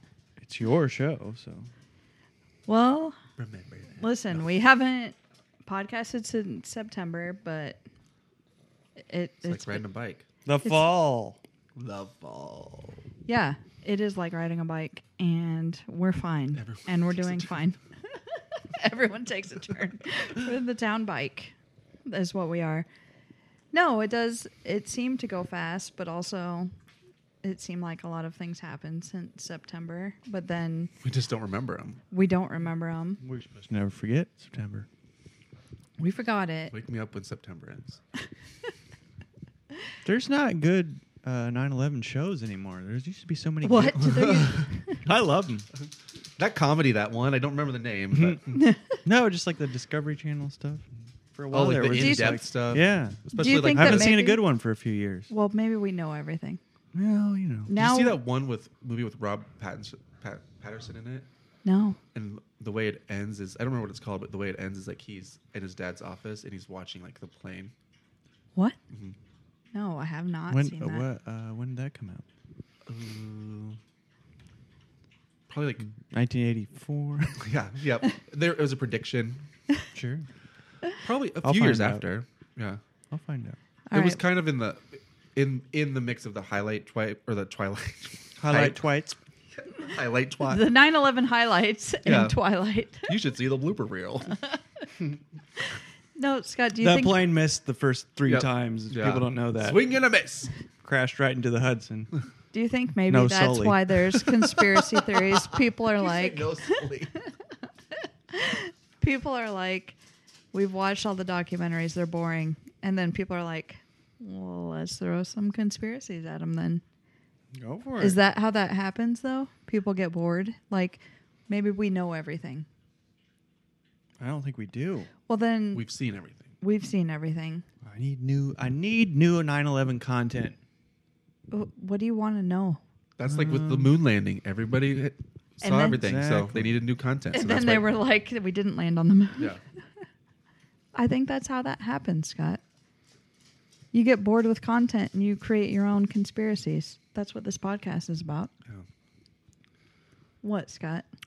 It's your show, so Well, Remember that. listen, we haven't podcasted since September, but it, it's, It's like riding a bike. the fall. The ball. Yeah, it is like riding a bike, and we're fine, Everyone and we're takes a doing turn. fine. Everyone takes a turn for the town bike. Is what we are. No, it does. It seemed to go fast, but also it seemed like a lot of things happened since September. But then We just don't remember them. we don't remember them. We must never forget September. We forgot it. Wake me up when September ends. There's not good uh, 9/11 shows anymore. There used to be so many. What? good ones. I love them. That comedy, that one, I don't remember the name, but No, just like the Discovery Channel stuff. For a while, oh, like there the was in just depth like- stuff. Yeah, Especially you like think I that haven't seen a maybe- good one for a few years. well, maybe we know everything Well, you know, now. Did you see that one with movie with Rob Pattinson, Pat, Patterson in it? No. And the way it ends is I don't remember what it's called, but the way it ends is like he's in his dad's office and he's watching like the plane. What? Mm-hmm. No, I have not when seen uh, that. what, uh, when did that come out? Uh, probably like 1984. yeah, yeah. There it was a prediction. sure, Probably a I'll few years find out. after. Yeah, I'll find out. All it was right. kind of in the in in the mix of the highlight twi- or the twilight Highlight Hi- twice. highlight twilight. the 9/11 highlights Yeah. and Twilight. You should see the blooper reel. No, Scott, do you That think plane missed the first three Yep. times. Yeah. People don't know that. Swing and a miss. Crashed right into the Hudson. Do you think maybe No that's Sully. why there's conspiracy theories? People are like, no sleep. people are like, we've watched all the documentaries; they're boring. And then people are like, well, let's throw some conspiracies at them. Then Go for is that how that happens? Though people get bored. Like maybe we know everything. I don't think we do. Well, then we've, We've seen everything. seen everything. I need new. I need new 9/11 content. Wh- What do you want to know? That's like with the moon landing. Everybody hit- saw Mm. then- everything, so Exactly. they needed new content. so and that's then they why- were like, we didn't land on the moon. yeah. I think that's how that happens, Scott. You get bored with content and you create your own conspiracies. That's what this podcast is about. yeah. What, Scott?